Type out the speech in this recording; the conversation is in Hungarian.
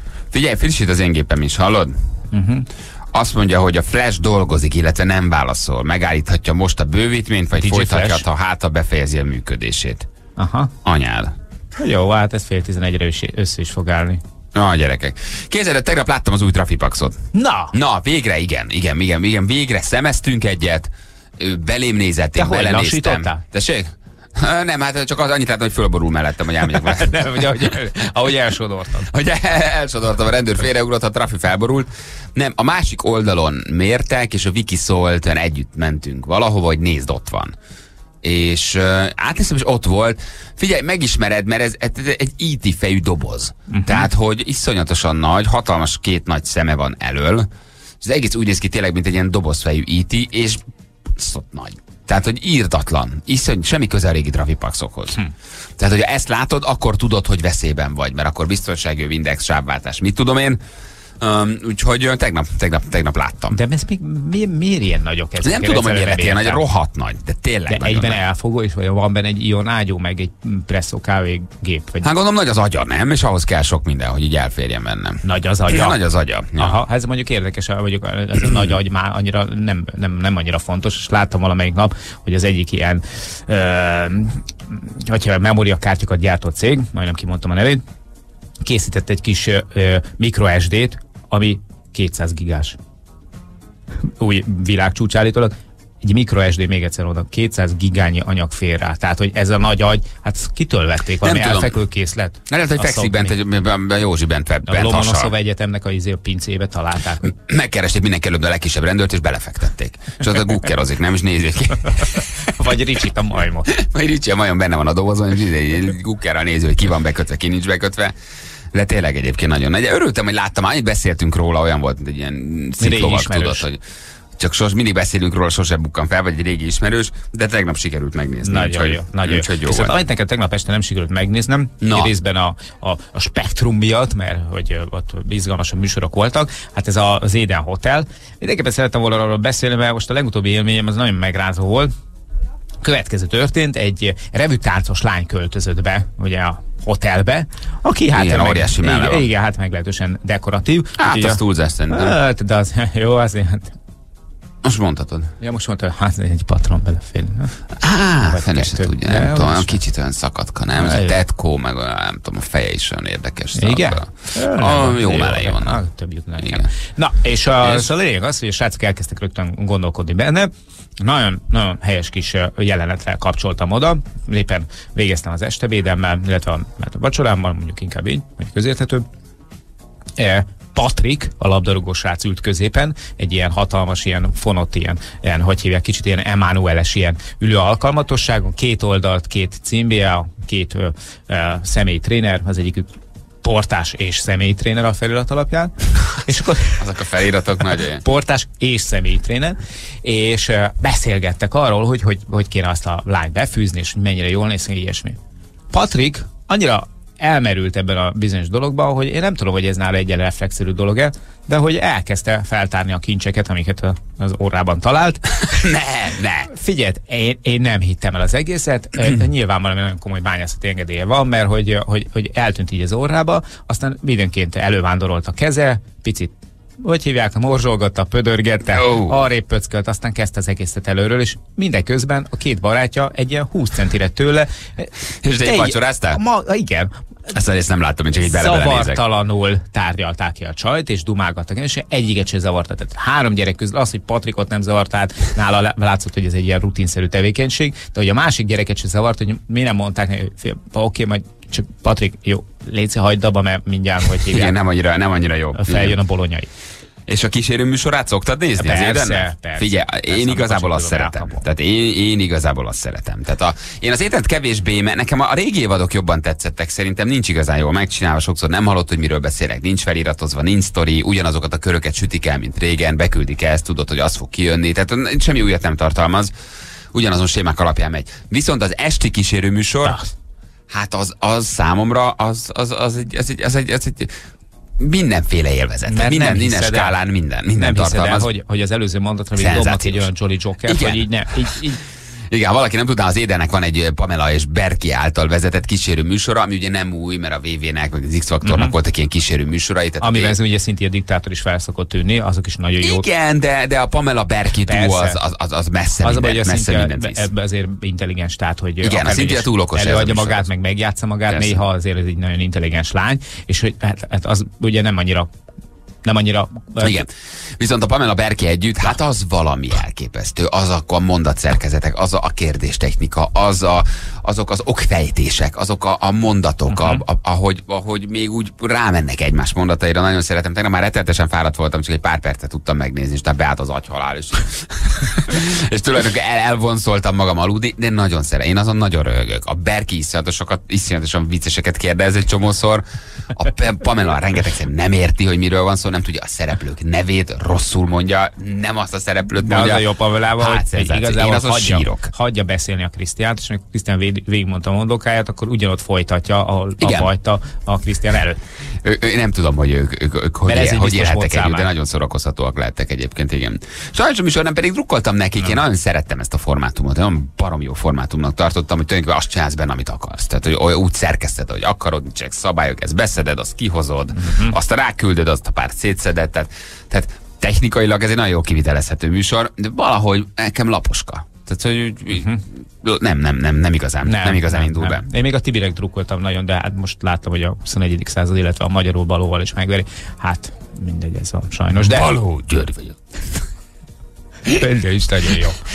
Figyelj, frissít az én gépem is, hallod? Uh-huh. Azt mondja, hogy a Flash dolgozik, illetve nem válaszol. Megállíthatja most a bővítményt, vagy DJ folytatja, ha hátra befejezi a működését. Aha. Anyád. Jó, hát ez fél tizenegyre össze is fog állni. Na, gyerekek. Képzeld, el, tegnap láttam az új Trafipaxot. Na! Na, végre igen, igen, igen, igen, végre szemeztünk egyet, belém nézett, én belenéztem. Tessék? Nem, hát csak az annyit láttam, hogy fölborul mellettem, hogy elmegyek vele. Nem, ugye, ahogy, ahogy elsodortad. hogy elsodortam, a rendőr félreugrott, a trafi felborult. Nem, a másik oldalon mértek, és a Viki szólt, együtt mentünk valahova, hogy nézd, ott van. És uh, átnéztem, és ott volt. Figyelj, megismered, mert ez, ez egy IT fejű doboz. Uh-huh. Tehát, hogy iszonyatosan nagy, hatalmas két nagy szeme van elől. Ez egész úgy néz ki tényleg, mint egy ilyen dobozfejű IT, és szott nagy. Tehát, hogy írtatlan. Iszony, semmi közel a régi trafipaxokhoz. Hm. Tehát, hogyha ezt látod, akkor tudod, hogy veszélyben vagy, mert akkor biztonsági index, sávváltás, mit tudom én. Um, úgyhogy tegnap, tegnap, tegnap láttam. De ez még mi, miért ilyen nagyok ezek? nem tudom, hogy miért ilyen nagy, rohadt nagy, de tényleg De egyben nagy. elfogó, és vagy van benne egy ionágyú, meg egy presszó kávégép, vagy Hát gondolom nagy az agya, nem? És ahhoz kell sok minden, hogy így elférjen bennem. nagy az Ja. agya. Nagy az agya. Ja. Aha, ez mondjuk érdekes, mondjuk ez a nagy agy már annyira nem, nem, nem annyira fontos, és láttam valamelyik nap, hogy az egyik ilyen ö, hogyha memóriakártyákat gyártó cég, majdnem kimondtam a nevét, készített egy kis ö, micro SD-t, ami 200 gigás. Új világcsúcs állítólag. Egy micro SD, még egyszer oda, 200 gigányi anyag fér rá. Tehát, hogy ez a nagy agy, hát kitől vették valami tudom. elfekvő készlet. Ne lehet, hogy fekszik bent, egy, Józsi bent, bent, A. Lomonoszov Egyetemnek a, izé, a pincébe találták, Megkeresték mindenki előbb a legkisebb rendőrt, és belefektették. És ott a gukkerozik, nem is nézik vagy Ricsit a majmot. Majd Ricsi a majom benne van a dobozon, és izé, egy gukkerral nézi, hogy ki van bekötve, ki nincs bekötve. De tényleg egyébként nagyon nagy. Örültem, hogy láttam, annyit beszéltünk róla, olyan volt, mint egy ilyen ismerős. tudod, hogy csak sos, mindig beszélünk róla, sose bukkan fel, vagy egy régi ismerős, de tegnap sikerült megnézni. Nagyon úgyhogy- jó, nagyon úgyhogy jó Viszont amit nekem tegnap este nem sikerült megnéznem, Na. Részben a, a, a spektrum miatt, mert hogy ott izgalmasabb műsorok voltak, hát ez a, az Éden Hotel. Mindenképpen szerettem volna arról beszélni, mert most a legutóbbi élményem az nagyon megrázó volt. következő történt, egy revűtáncos lány költözött be, ugye a hotelbe, aki hát Igen, meg, óriási igen, igen, hát meglehetősen dekoratív. Hát Úgyhogy az túlzás szerintem. Hát, de az, jó, azért, Most mondhatod. ja, most mondta, hogy hát egy patron belefér. Á, Vagy fene se tudja, nem tudom, olyan kicsit olyan szakadka, nem? Ez a tetkó, meg olyan, nem tudom, a feje is olyan érdekes. Igen? Ah, jó mellei vannak. Ah, több jut nekem. Igen. Na, és a, És? a lényeg az, hogy a srácok elkezdtek rögtön gondolkodni benne. Nagyon, nagyon helyes kis jelenetre kapcsoltam oda. Éppen végeztem az estebédemmel, illetve a, hát a vacsorámmal, mondjuk inkább így, hogy közérthetőbb. Patrik, a labdarúgó srác ült középen, egy ilyen hatalmas, ilyen fonott, ilyen, ilyen hogy hívják, kicsit ilyen Emmanueles, ilyen ülő alkalmatosságon, két oldalt, két címbia, két ö, ö, személyi tréner, az egyikük portás és személyi tréner a felirat alapján, és akkor Azok a feliratok nagy olyan. portás és személyi tréner, és beszélgettek arról, hogy, hogy hogy kéne azt a lányt befűzni, és mennyire jól néz ki, ilyesmi. Patrik annyira elmerült ebben a bizonyos dologban, hogy én nem tudom, hogy ez nála egy reflexzerű dolog-e, de hogy elkezdte feltárni a kincseket, amiket az orrában talált. Ne, ne. Figyeld, én, én nem hittem el az egészet, nyilván valami nagyon komoly bányászati engedélye van, mert hogy, hogy, hogy eltűnt így az orrába, aztán időnként elővándorolt a keze, picit hogy hívják, morzsolgatta, pödörgette, oh. arrébb pöckölt, aztán kezdte az egészet előről, és mindeközben a két barátja egy ilyen 20 centire tőle. És te így vacsoráztál? Ma, igen. Ezt a részt nem láttam, én csak így. Zavartalanul tárgyalták ki a csajt, és dumálgattak, és egyiket se zavarta. Tehát három gyerek közül az, hogy Patrikot nem zavart, át, nála látszott, hogy ez egy ilyen rutinszerű tevékenység, de hogy a másik gyereket se zavart, hogy mi nem mondták neki, hogy oké, majd csak Patrik, jó, légy hagyd abba, mert mindjárt, hogy hívják, Igen, nem annyira, nem annyira jó. feljön a bolonyai. És a kísérő műsorát szoktad nézni Persze, az persze. Figyelj, Persze, én igazából azt szeretem. elkapom. Tehát én, én igazából azt szeretem. Tehát a, én az étent kevésbé, mert nekem a régi évadok jobban tetszettek, szerintem nincs igazán jól megcsinálva, sokszor nem hallott, hogy miről beszélek, nincs feliratozva, nincs sztori, ugyanazokat a köröket sütik el, mint régen, beküldik ezt, tudod, hogy az fog kijönni, tehát semmi újat nem tartalmaz, ugyanazon sémák alapján megy. Viszont az esti kísérő műsor, Ah. Hát az, az számomra, az, az, az, egy, az, egy, az, egy, az egy mindenféle élvezet. Mert minden, nem minden hiszed skálán minden, minden Nem hiszed el, tartalmaz. hogy, hogy az előző mondatra még dobnak egy olyan Jolly Joker, Igen. hogy így ne, így, így Igen, valaki nem tudná, az Édennek van egy Pamela és Berki által vezetett kísérő műsora, ami ugye nem új, mert a VV-nek, vagy az X-Faktornak uh-huh. voltak ilyen kísérő műsorai. Tehát amiben a ez ugye szintén diktátor is fel szokott tűnni, azok is nagyon jók. igen, de, de a Pamela Berki túl az, az, az, az messze, Az minden, messze visz. ebbe azért intelligens, tehát hogy Igen, a akármilyen Cynthia is túl okos Előadja magát, meg megjátsza magát, néha azért ez egy nagyon intelligens lány, és hogy hát, hát az ugye nem annyira nem annyira... Igen. Viszont a Pamela Berki együtt, hát az valami elképesztő. Az a a mondatszerkezetek, az a kérdéstechnika, az a, azok az okfejtések, azok a, a mondatok, uh-huh. a, a, ahogy, ahogy még úgy rámennek egymás mondataira. Nagyon szeretem. Tegnap már rettenetesen fáradt voltam, csak egy pár percet tudtam megnézni, és tehát beállt az agyhalál, és, és tulajdonképpen el, elvonszoltam magam aludni, de nagyon szeretem. Én azon nagyon röhögök. A Berki iszonyatosokat, iszonyatosan vicceseket kérdez egy csomószor. A Pamela rengetegszer nem érti, hogy miről van szó, nem tudja a szereplők nevét, rosszul mondja, nem azt a szereplőt De mondja. az a jobb Pavelával, hát, hogy igazából Én azon hagyja, sírok. hagyja beszélni a Krisztiánt, és Krisztián vég, végigmondta a mondókáját, akkor ugyanott folytatja, ahol Igen. abba hagyta a Krisztián előtt. Ő, ő, nem tudom, hogy ők, ők, ők hogy, él, hogy élhettek együtt, de nagyon szórakozhatóak lettek egyébként, igen. Sajnos a műsorban pedig drukkoltam nekik, én nagyon szerettem ezt a formátumot, nagyon barom jó formátumnak tartottam, hogy tulajdonképpen azt csinálsz benne, amit akarsz. Tehát, hogy úgy szerkeszted, hogy akarod, csak szabályok, ezt beszeded, azt kihozod, Mhm. azt ráküldöd, azt a párt szétszeded, tehát, tehát technikailag ez egy nagyon jó kivitelezhető műsor, de valahogy nekem laposka. Tehát, hogy uh-huh. nem, nem, nem, nem igazán, nem, nem igazán indul be. Én még a Tibirek drukkoltam nagyon, de hát most láttam, hogy a 21. század, illetve a magyarul balóval is megveri. Hát mindegy, ez a sajnos. De Való, György vagyok. de is nagyon jó.